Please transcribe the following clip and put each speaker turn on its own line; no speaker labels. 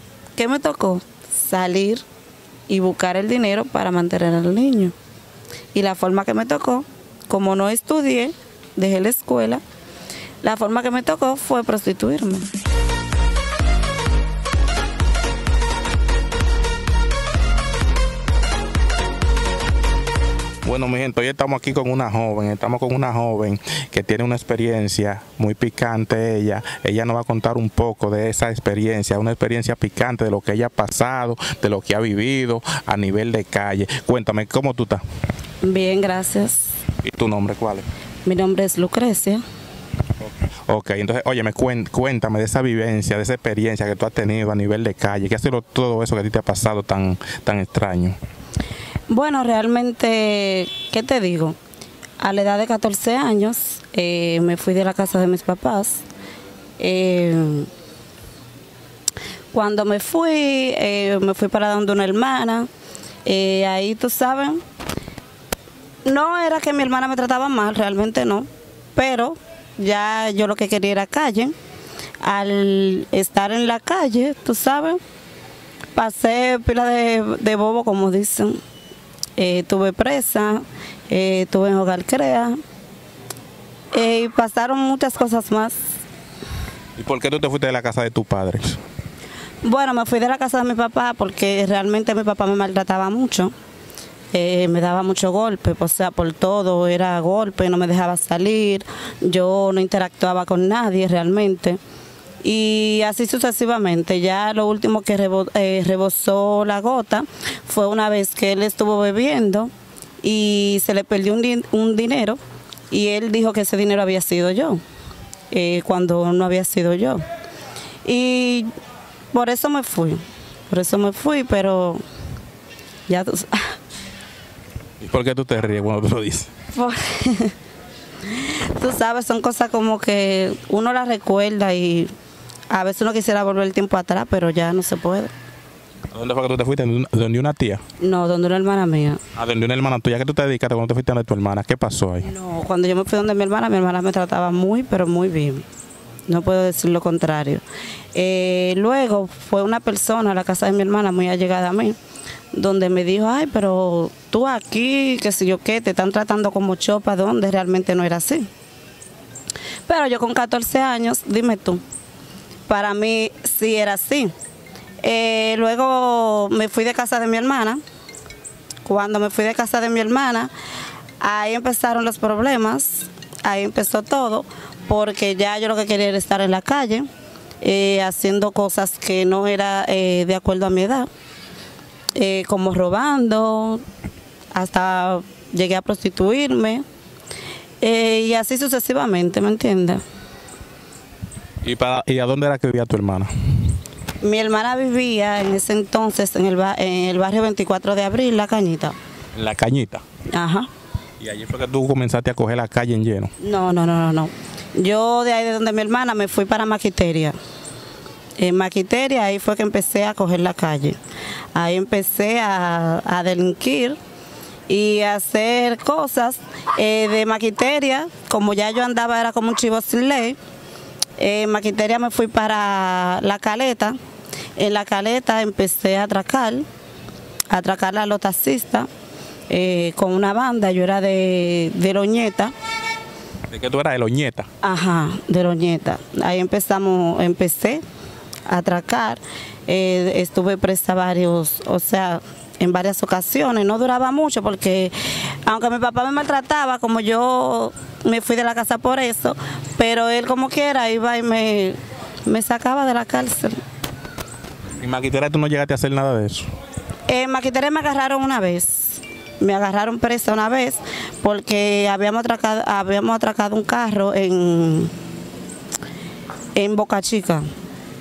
¿qué me tocó? Salir y buscar el dinero para mantener al niño. Y la forma que me tocó, como no estudié, dejé la escuela, la forma que me tocó fue prostituirme.
Bueno, mi gente, hoy estamos aquí con una joven, estamos con una joven que tiene una experiencia muy picante ella. Ella nos va a contar un poco de esa experiencia, una experiencia picante de lo que ella ha pasado, de lo que ha vivido a nivel de calle. Cuéntame, ¿cómo tú estás?
Bien, gracias.
¿Y tu nombre cuál es?
Mi nombre es Lucrecia.
Ok, entonces, oye, me cuéntame de esa vivencia, de esa experiencia que tú has tenido a nivel de calle. ¿Qué ha sido todo eso que a ti te ha pasado tan, tan extraño?
Bueno, realmente, ¿qué te digo? A la edad de 14 años eh, me fui de la casa de mis papás. Eh, cuando me fui, eh, me fui para donde una hermana. ahí, tú sabes, no era que mi hermana me trataba mal, realmente no. Pero ya yo lo que quería era calle. Al estar en la calle, tú sabes, pasé pila de bobo, como dicen eh, tuve presa, eh, estuve en Hogar Crea eh, y pasaron muchas cosas más.
¿Y por qué tú te fuiste de la casa de tus padres?
Bueno, me fui de la casa de mi papá porque realmente mi papá me maltrataba mucho. me daba mucho golpe, o sea, por todo era golpe, no me dejaba salir, yo no interactuaba con nadie realmente y así sucesivamente. Ya lo último que eh, rebosó la gota fue una vez que él estuvo bebiendo y se le perdió un, dinero y él dijo que ese dinero había sido yo, eh, cuando no había sido yo. Y por eso me fui, por eso me fui, pero ya tú
¿Y por qué tú te ríes cuando tú lo dices?
tú sabes, son cosas como que uno las recuerda y a veces uno quisiera volver el tiempo atrás, pero ya no se puede.
¿A dónde fue que tú te fuiste? ¿Donde una tía?
No, donde una hermana mía.
¿A donde una hermana tuya? ¿Qué tú te dedicaste cuando te fuiste donde tu hermana? ¿Qué pasó ahí?
No, cuando yo me fui donde mi hermana, mi hermana me trataba muy, pero muy bien. No puedo decir lo contrario. Eh, luego fue una persona a la casa de mi hermana muy allegada a mí, donde me dijo, ay, pero tú aquí, qué sé yo qué, te están tratando como chopa, donde realmente no era así. Pero yo con 14 años, dime tú, para mí sí era así. Eh, luego me fui de casa de mi hermana. Cuando me fui de casa de mi hermana, ahí empezaron los problemas, ahí empezó todo, porque ya yo lo que quería era estar en la calle, eh, haciendo cosas que no era eh, de acuerdo a mi edad, como robando, hasta llegué a prostituirme, y así sucesivamente, ¿me entiendes?
¿Y, para, ¿Y a dónde era que vivía tu hermana?
Mi hermana vivía en ese entonces en el, en el barrio 24 de abril, La Cañita.
¿En La Cañita?
Ajá.
¿Y allí fue que tú comenzaste a coger la calle en lleno?
No, no, no, no, no. Yo de ahí de donde mi hermana me fui para Maquiteria. En Maquiteria ahí fue que empecé a coger la calle. Ahí empecé a, delinquir y a hacer cosas eh, de Maquiteria. Como ya yo andaba, era como un chivo sin ley en Maquiteria me fui para La Caleta. En La Caleta empecé a atracar, a atracar a los taxistas eh, con una banda. Yo era de, de Loñeta.
¿De qué tú eras? ¿De Loñeta?
Ajá, de Loñeta. Ahí empezamos, empecé a atracar. Eh, estuve presa varios, o sea, en varias ocasiones. No duraba mucho porque, aunque mi papá me maltrataba, como yo me fui de la casa por eso, pero él como quiera iba y me, me sacaba de la cárcel.
¿En Maquitera tú no llegaste a hacer nada de eso?
En Maquitera me agarraron una vez. Me agarraron presa una vez porque habíamos atracado, habíamos atracado un carro en, en Boca Chica.